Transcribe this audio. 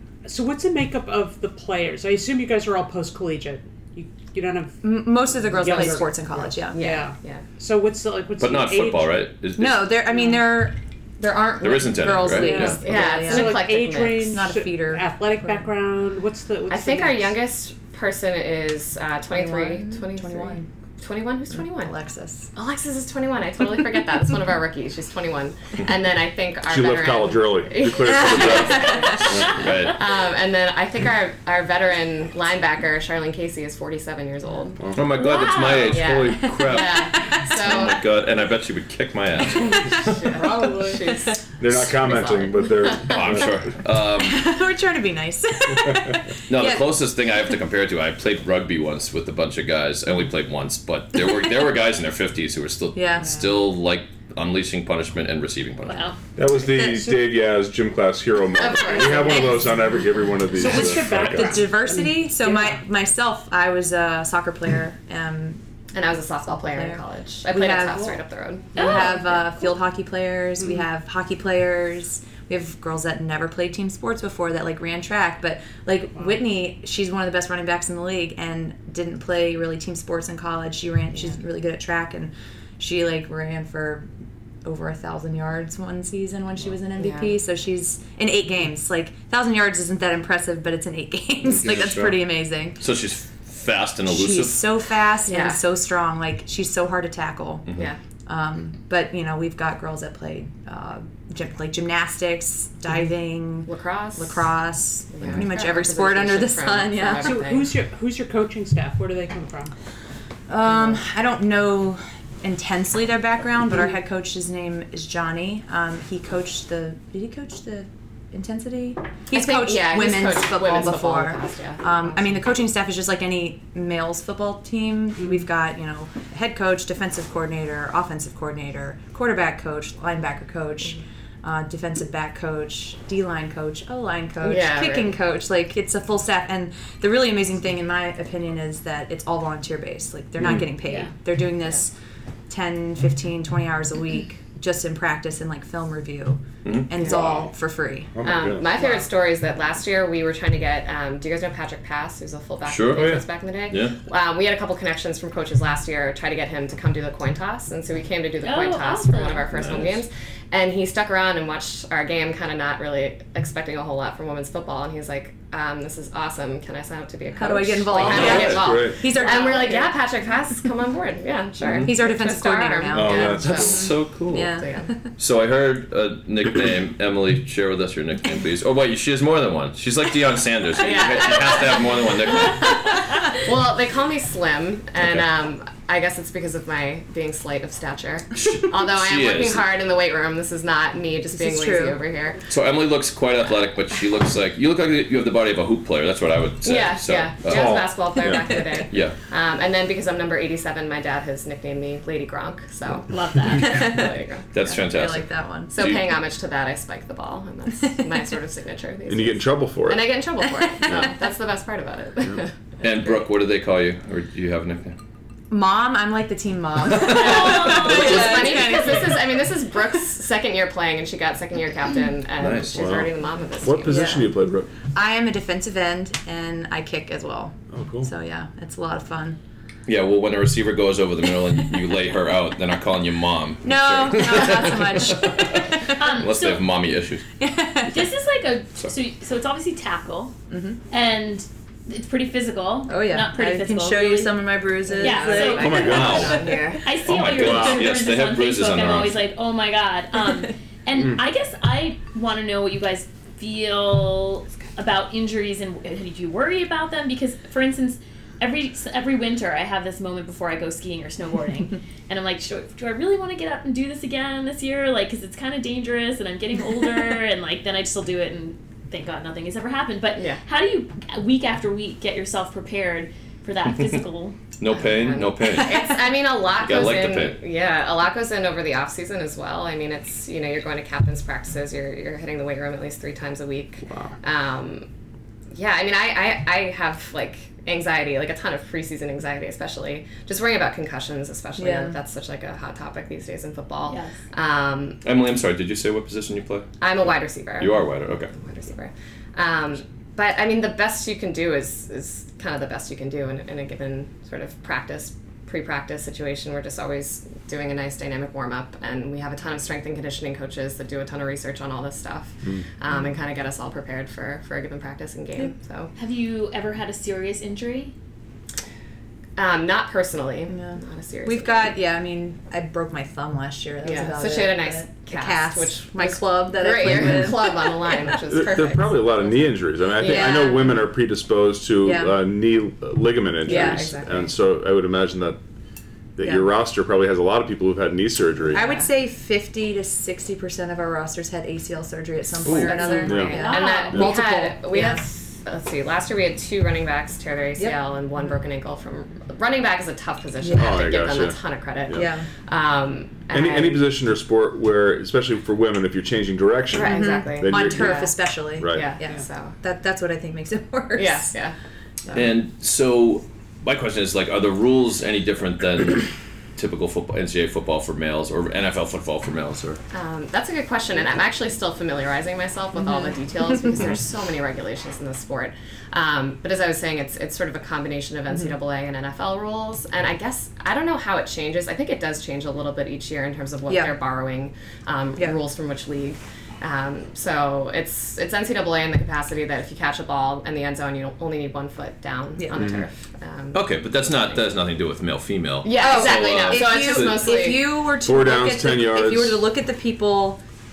So what's the makeup of the players? I assume you guys are all post collegiate. You you don't have Most of the girls Yeah, play they're- sports in college. Yeah. yeah. Yeah. So what's the like what's But the not age? football, right? Is, is- No, there. I mean, there. There aren't. There isn't any, girls right? leagues. Yeah. Yeah, it's So an like eclectic age mix. range, Not a feeder. athletic background. What's the? What's I the think our mix? youngest person is uh, 23, 21. 23. 21. 21? Who's 21? Alexis. Alexis is 21. I totally forget that. That's one of our rookies. She's 21. And then I think our She veteran, left college early. Declared for the draft. Right. Um, and then I think our, our veteran linebacker, Charlene Casey, is 47 years old. Oh my God, that's my age. Yeah. Holy crap! Oh my god! And I bet she would kick my ass. Probably. They're not commenting, but they're. Oh, I'm sure. Um, We're trying to be nice. No, Yeah. the closest thing I have to compare it to, I played rugby once with a bunch of guys. I only played once, but there were there were guys in their fifties who were still Yeah. still like unleashing punishment and receiving punishment. Oh. That was the Dave Yaz gym class hero moment. course. We have one of those on every every one of these. So let's uh, get back to podcasts. diversity. So my myself, I was a soccer player, um, and I was a softball player in college. I We played at have- Tufts right up the road. We have uh, field hockey players. We have hockey players. We have girls that never played team sports before that like ran track, but like Whitney, she's one of the best running backs in the league and didn't play really team sports in college. She ran. She's really good at track and she like ran for over a thousand yards one season when she was an MVP. Yeah. So she's in eight games. Like thousand yards isn't that impressive, but it's in eight games. like Yeah, that's sure. pretty amazing. So she's fast and elusive. She's so fast Yeah. and so strong. Like she's so hard to tackle. Mhm. Yeah. Um, but you know, we've got girls that play uh, gym, like gymnastics, diving, Mm-hmm. Lacrosse. lacrosse, Yeah. pretty much Got every sport under the representation sun. from- Yeah. from So who's your who's your coaching staff? Where do they come from? Um, I don't know intensely their background, but Mm-hmm. our head coach, his name is Johnny. Um, he coached the. Did he coach the intensity? He's think- coached yeah, he's women's coached football women's football in before. the past, yeah. um, I mean, the coaching staff is just like any males football team. Mm-hmm. We've got you know head coach, defensive coordinator, offensive coordinator, quarterback coach, linebacker coach. Mm-hmm. Uh, defensive back coach, D line coach, O line coach, Yeah, kicking right. coach. Like it's a full staff. And the really amazing thing, in my opinion, is that it's all volunteer based. Like they're not Mhm. getting paid. Mm-hmm. Yeah. They're doing this 10, 15, 20 hours a week just in practice and like film review. Mhm. And it's all for free. Oh my Um, God. my favorite story is that last year we were trying to get. Um, do you guys know Patrick Pass, who's a fullback Sure. for Oh, the yeah. Patriots back in the day? Yeah. Um, we had a couple connections from coaches last year. Try to get him to come do the coin toss, and so he came to do the Oh, coin toss for one of awesome. our first home Nice. games. And he stuck around and watched our game, kind of not really expecting a whole lot from women's football. And he's like, um, "This is awesome. Can I sign up to be a coach? How do I get Like, involved?" how do I Yeah. get involved?" Great. He's our And we're like, "Yeah, Patrick Pass, come on board. Yeah, sure." He's our defensive Twist our coordinator arm. now. Oh, Yeah. that's Mm-hmm. That's so cool. Yeah. So, yeah. So I heard a nickname. Emily, share with us your nickname, please. Oh wait, she has more than one. She's like Deion Sanders. She, she has to have more than one nickname. Well, they call me Slim, Okay. and um, I guess it's because of my being slight of stature. Although I am She working is. hard in the weight room, this is not me just being is lazy true. over here. So Emily looks quite athletic, but she looks like you look like you have the body of a hoop player. That's what I would say. yeah, So, yeah. uh, Jazz basketball player Yeah. back in the day. yeah. Um, and then because I'm number 87, my dad has nicknamed me Lady Gronk. So Love that. Lady Gronk. That's I fantastic. like that one. So Do you- paying homage to that, I spike the ball, and that's my sort of signature. These And you get in trouble for it. and I get in trouble for it. So that's the best part about it. And Brooke, what do they call you, or do you have a nickname? Mom, I'm like the team mom. Which is Yeah, funny it's kinda because this is, I mean, this is Brooke's second year playing, and she got second year captain, and Nice, she's wow. already the mom of this. what team. position do you play, Brooke? I am a defensive end and I kick as well. Oh, cool. So yeah, it's a lot of fun. Yeah, well, when a receiver goes over the middle and you lay her out, they're not calling you mom. No, no, not so much. Unless So- they have mommy issues. This is like a so Sorry. so it's obviously tackle, and it's pretty physical. Mm-hmm. Oh yeah, not pretty I can physical. show you really. some of my bruises. Yeah, like- so- Oh my Down wow. here. I see Oh all my your God. bruises Yes, they have on bruises Facebook. on their I'm arms. always like, oh my god. Um, and I guess I want to know what you guys feel about injuries and do you worry about them? Because, for instance. Every, every winter, I have this moment before I go skiing or snowboarding, and I'm like, "Should- do I really want to get up and do this again this year? Like, because it's kind of dangerous, and I'm getting older, and like then I still do it, and thank God nothing has ever happened. But Yeah. how do you week after week get yourself prepared for that physical? No pain, no pain. It's, I mean, a lot You gotta goes like in. the pit. Yeah, a lot goes in over the off season as well. I mean, it's you know you're going to captain's practices, you're you're hitting the weight room at least three times a week. Wow. Um, yeah, I mean, I, I I have like anxiety, like a ton of preseason anxiety, especially just worrying about concussions, especially Yeah. that's such like a hot topic these days in football. Yes. Um, Emily, I'm sorry, did you say what position you play? I'm a wide receiver. You are wider, okay. wide receiver. Um, but I mean, the best you can do is is kind of the best you can do in, in a given sort of practice pre-practice situation. We're just always doing a nice dynamic warm up, and we have a ton of strength and conditioning coaches that do a ton of research on all this stuff, um, and kind of get us all prepared for for a given practice and game. So, Have you ever had a serious injury? um, not personally, Yeah. not a serious. We've got yeah. I mean, I broke my thumb last year. That was Yeah, about so she it, had a nice but- cast, which my was club that I great played your with. club on the line, which is There, there are perfect. probably a lot of knee injuries. I mean, I, think, I know Yeah. women are predisposed to Yeah. uh, knee ligament injuries, Yeah, exactly. and so I would imagine that that Yeah. your roster probably has a lot of people who've had knee surgery. I would say 50 to 60 percent of our rosters had ACL surgery at some Ooh. point or That's another. amazing. Yeah. And that we multiple. had, we yeah. had, s- let's see, last year we had two running backs tear their ACL and one broken ankle from running back is a tough position. Yeah. I have Oh, to I give them a gotcha. ton of credit. Yeah. Um, any and- any position or sport where, especially for women, if you're changing direction, Right, exactly. then on you're- turf yeah. especially. Right. Yeah. Yeah, So that that's what I think makes it worse. Yeah, yeah. And so, my question is like, are the rules any different than typical football, NCAA football for males, or NFL football for males, or? Um, that's a good question, and I'm actually still familiarizing myself with all the Mhm. details because there's so many regulations in the sport. Um, but as I was saying, it's it's sort of a combination of NCAA and NFL rules, and I guess I don't know how it changes. I think it does change a little bit each year in terms of what Yeah. they're borrowing, um, rules from which league. Um, so it's it's NCAA in the capacity that if you catch a ball in the end zone, you don't- only need one foot down on the Mhm. turf. Um, Okay, but that's not that has nothing to do with male female. Yeah, exactly. uh, no. So it's Oh. if just you, mostly if you were to Four look downs, at the, 10 if yards. you were to look at the people